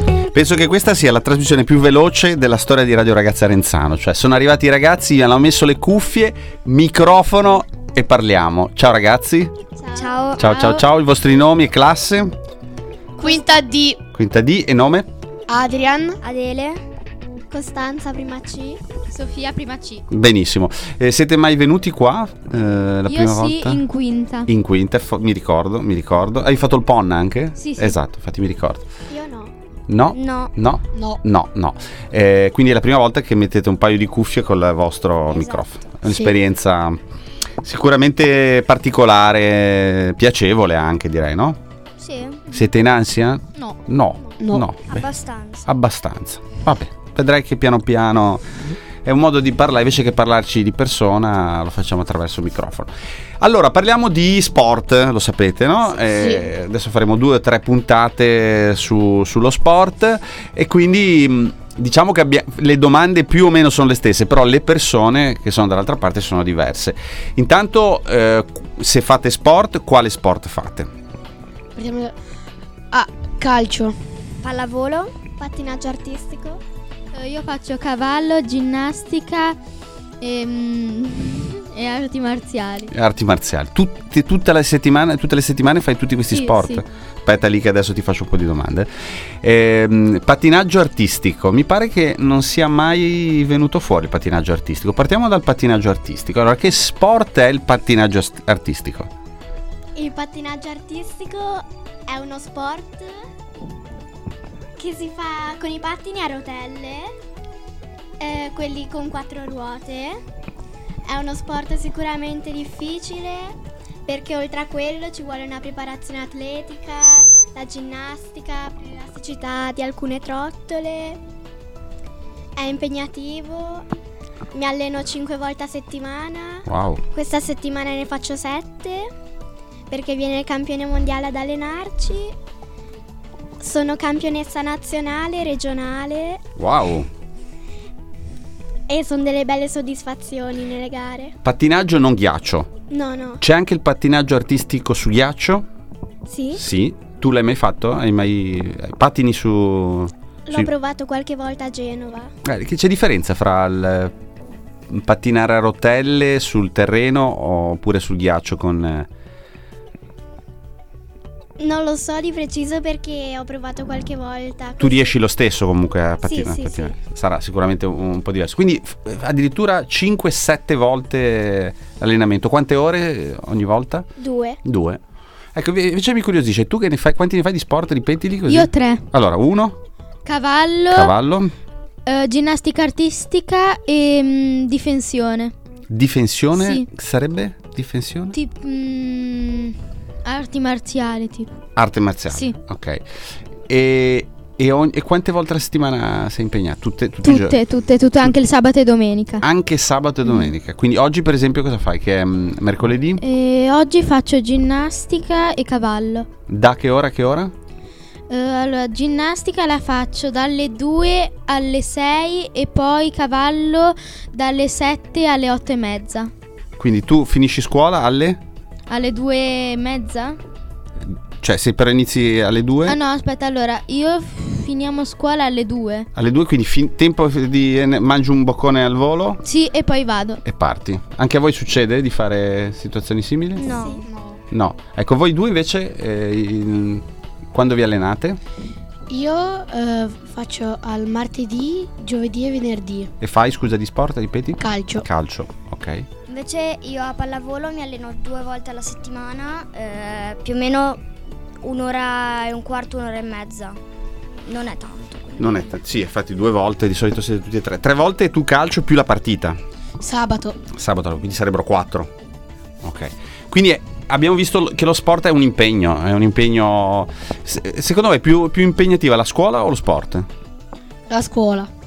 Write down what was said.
Penso che questa sia la trasmissione più veloce della storia di Radio Ragazza Renzano. Cioè, sono arrivati i ragazzi, hanno messo le cuffie, microfono e parliamo. Ciao ragazzi. Ciao. Ciao, ciao, ciao. I vostri nomi e classe. Quinta di Quinta D e nome? Adrian, Adele, Costanza prima C, Sofia, prima C. Benissimo. Eh, siete mai venuti qua eh, la prima volta? quinta. In quinta, fo- mi ricordo, mi ricordo. Hai fatto il PON anche? Sì, sì. Esatto, infatti mi ricordo. io no. No, No. no, No. no, no. Eh, quindi è la prima volta che mettete un paio di cuffie col vostro Esatto. microfono. È un'esperienza sicuramente particolare, piacevole anche direi, no? Sì, Siete in ansia? No. No, no, No. beh, abbastanza. abbastanza. Vabbè, vedrai che piano piano è un modo di parlare, invece che parlarci di persona, lo facciamo attraverso il microfono. Allora, parliamo di sport, lo sapete, no? Eh, Adesso faremo due o tre puntate su- sullo sport e quindi... mh, Diciamo che abbia- le domande più o meno sono le stesse, però le persone che sono dall'altra parte sono diverse. Intanto, eh, se fate sport, quale sport fate? Partiamo da- Ah, calcio. Ah. Pallavolo, pattinaggio artistico, Eh, Io faccio cavallo, ginnastica ehm, e, arti marziali. Arti marziali. Tutte, tutta la settimana- tutte le settimane fai tutti questi Sì, sport. sì. Aspetta lì che adesso ti faccio un po' di domande. Ehm, patinaggio artistico. Mi pare che non sia mai venuto fuori il patinaggio artistico. Partiamo dal patinaggio artistico. Allora, che sport è il pattinaggio ast- artistico? Il pattinaggio artistico è uno sport che si fa con i pattini a rotelle, eh, quelli con quattro ruote. È uno sport sicuramente difficile perché oltre a quello ci vuole una preparazione atletica, la ginnastica, l'elasticità di alcune trottole. È impegnativo, mi alleno 5 volte a settimana. Wow. Questa settimana ne faccio 7 perché viene il campione mondiale ad allenarci. Sono campionessa nazionale, regionale Wow. e sono delle belle soddisfazioni nelle gare. Pattinaggio non ghiaccio. No, no. C'è anche il pattinaggio artistico su ghiaccio? Sì, Sì. Tu l'hai mai fatto? Hai mai patini su l'ho sì. provato qualche volta a Genova. Eh, che c'è differenza fra il eh, pattinare a rotelle sul terreno oppure sul ghiaccio con... eh, Non lo so di preciso perché ho provato qualche volta. Tu riesci lo stesso comunque a pattinare. sì, pattinare. Sarà sicuramente un, un po' diverso. Quindi f- eh, addirittura 5-7 volte allenamento. Quante ore eh, ogni volta? Due. Due. Ecco, vi- invece mi curiosisce, tu che ne fai, quanti ne fai di sport? Ripetili così. Io tre. Allora, uno, Cavallo, cavallo, eh, ginnastica artistica e mm, difensione. difensione, Sì. sarebbe difensione? Tipo mm, arti marziali tipo. Arte marziale. Sì. Ok. E, e ogni- e quante volte alla settimana sei impegnata? Tutte, tutti i giorni? Tutte, tutte, tutte, anche il sabato e domenica. Anche sabato e domenica. Mm. Quindi oggi per esempio cosa fai? Che è mm, mercoledì? E oggi faccio ginnastica e cavallo. Da che ora a che ora? Eh, allora, ginnastica la faccio dalle 2 alle 6 e poi cavallo dalle 7 alle 8 e mezza. Quindi tu finisci scuola alle... Alle 2 e mezza? Cioè se però inizi alle 2? Ah no, aspetta, allora, io f- finiamo scuola alle 2. Alle 2 quindi fin- tempo di... eh, ne- mangi un boccone al volo Sì, e poi vado. e parti. Anche a voi succede di fare situazioni simili? No. No. Ecco, voi due invece eh, il- quando vi allenate Io eh, faccio al martedì, giovedì e venerdì. e fai scusa di sport, ripeti? Calcio. Calcio, ok. Invece io a pallavolo mi alleno due volte alla settimana, eh, più o meno un'ora e un quarto, un'ora e mezza. Non è tanto. quindi. Non è t- sì, infatti due volte, di solito siete tutti e tre. Tre volte tu calcio più la partita. Sabato. Sabato, quindi sarebbero quattro. Ok. Quindi è- abbiamo visto l- che lo sport è un impegno, è un impegno... se- secondo me è più, più impegnativa la scuola o lo sport? La scuola.